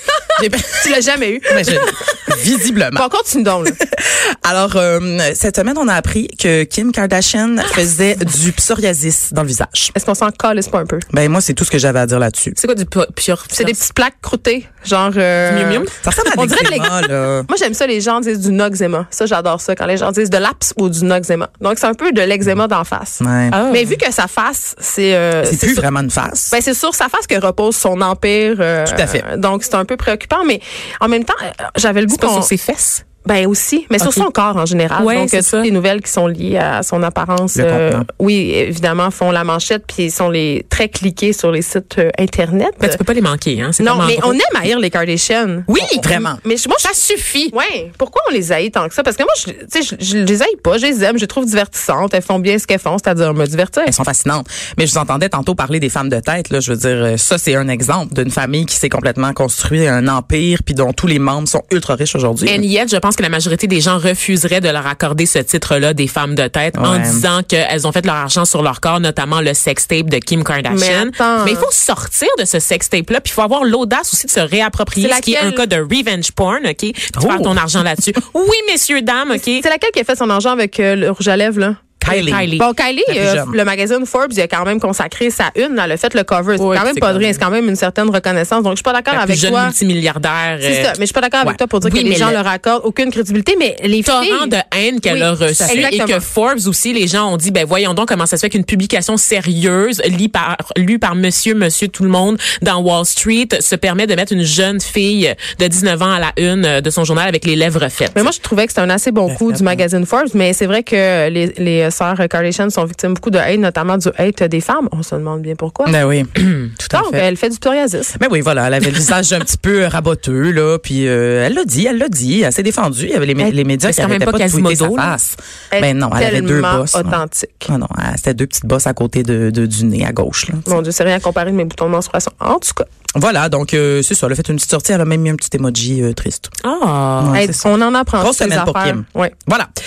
J'ai per- Tu l'as jamais eu. Mais je- Visiblement. Bon, continue donc. là. Alors euh, cette semaine on a appris que Kim Kardashian Ah! faisait du psoriasis dans le visage. Est-ce qu'on s'en calisse pas un peu? Ben moi c'est tout ce que j'avais à dire là-dessus. c'est quoi du pu- pure? C'est des petites plaques croûtées, genre... euh, Mium mium? Ça ressemble On à des dirait que les- eczémas, là. Moi, j'aime ça, les gens disent du noxéma. Ça, j'adore ça, quand les gens disent de l'aps ou du noxéma. Donc, c'est un peu de l'eczéma d'en face. Ouais. Ah. Mais vu que sa face, c'est... euh, c'est c'est plus sur- vraiment une face. Ben, c'est sur sa face que repose son empire. euh, Tout à fait. Donc, c'est un peu préoccupant, mais en même temps, euh, j'avais le goût C'est pas qu'on... sur ses fesses? Ben aussi, mais Ok. sur son corps en général. Ouais, Donc c'est euh, toutes ça. les nouvelles qui sont liées à son apparence, euh, Le contenant. oui, évidemment font la manchette puis sont les très cliqués sur les sites euh, internet. Ben, tu peux pas les manquer, hein. c'est non, tellement mais gros. on aime haïr les Kardashians. Oui, vraiment. Mais je- moi, ça suffit. Ouais. Pourquoi on les haït tant que ça Parce que moi, je, tu sais, je, je les haïs pas. Je les aime. Je les trouve divertissantes. Elles font bien ce qu'elles font, c'est-à-dire me divertir. Elles sont fascinantes. Mais je vous entendais tantôt parler des femmes de tête. Là, je veux dire, euh, ça c'est un exemple d'une famille qui s'est complètement construit un empire, puis dont tous les membres sont ultra riches aujourd'hui. And yet, je pense que la majorité des gens refuseraient de leur accorder ce titre-là des femmes de tête en Ouais. disant qu'elles ont fait leur argent sur leur corps, notamment le sextape de Kim Kardashian. Mais attends. il faut sortir de ce sextape-là, puis il faut avoir l'audace aussi de se réapproprier C'est ce qui est un laquelle? cas de revenge porn, OK? Puis Tu Oh. perds ton argent là-dessus. oui, messieurs, dames, OK? C'est laquelle qui a fait son argent avec euh, le rouge à lèvres là Kylie. Kylie. Bon, Kylie, La plus euh, jeune. le magazine Forbes, il a quand même consacré sa une, là, le fait le cover. C'est Ouais, quand même c'est pas de quand rien. C'est quand même une certaine reconnaissance. Donc, je suis pas d'accord La plus avec jeune toi. multimilliardaire. C'est euh, ça. Mais je suis pas d'accord avec ouais. toi pour dire Oui, que les mais gens le- leur accordent aucune crédibilité. Mais les torrent filles. de haine qu'elle Oui, a tout à fait. reçu et Exactement. que Forbes aussi, les gens ont dit, ben voyons donc comment ça se fait qu'une publication sérieuse, lue par, lue par monsieur, monsieur, tout le monde dans Wall Street, se permet de mettre une jeune fille de 19 ans à la une euh, de son journal avec les lèvres faites. Mais moi, je trouvais que c'était un assez bon coup du magazine Forbes, mais c'est vrai que les, les euh, sœurs Kardashian sont victimes beaucoup de hate, notamment du hate des femmes. On se demande bien pourquoi. Ben oui, tout à Donc, fait. elle fait du psoriasis. Mais oui, voilà, elle avait le visage un petit peu raboteux, là, puis euh, elle l'a dit, elle l'a dit, elle s'est défendue. Il y avait les, mé- Elle- les médias Mais qui c'est quand même arrêtaient pas pas, de tweeter sa Quasimodo, là. face. Elle Ben non, elle avait deux tellement bosses. là. Ah authentique. Non, non, elle- c'était deux petites bosses à côté de, de- du nez, à gauche. Là, Mon Dieu, c'est rien comparé de mes boutons de menstruation. En tout cas, Voilà, donc euh, c'est ça, elle a fait une petite sortie, elle a même mis un petit emoji euh, triste. Ah. Ouais, hey, c'est ça. on en apprend Grosse sur les semaine pour affaires. Kim. Ouais. Voilà.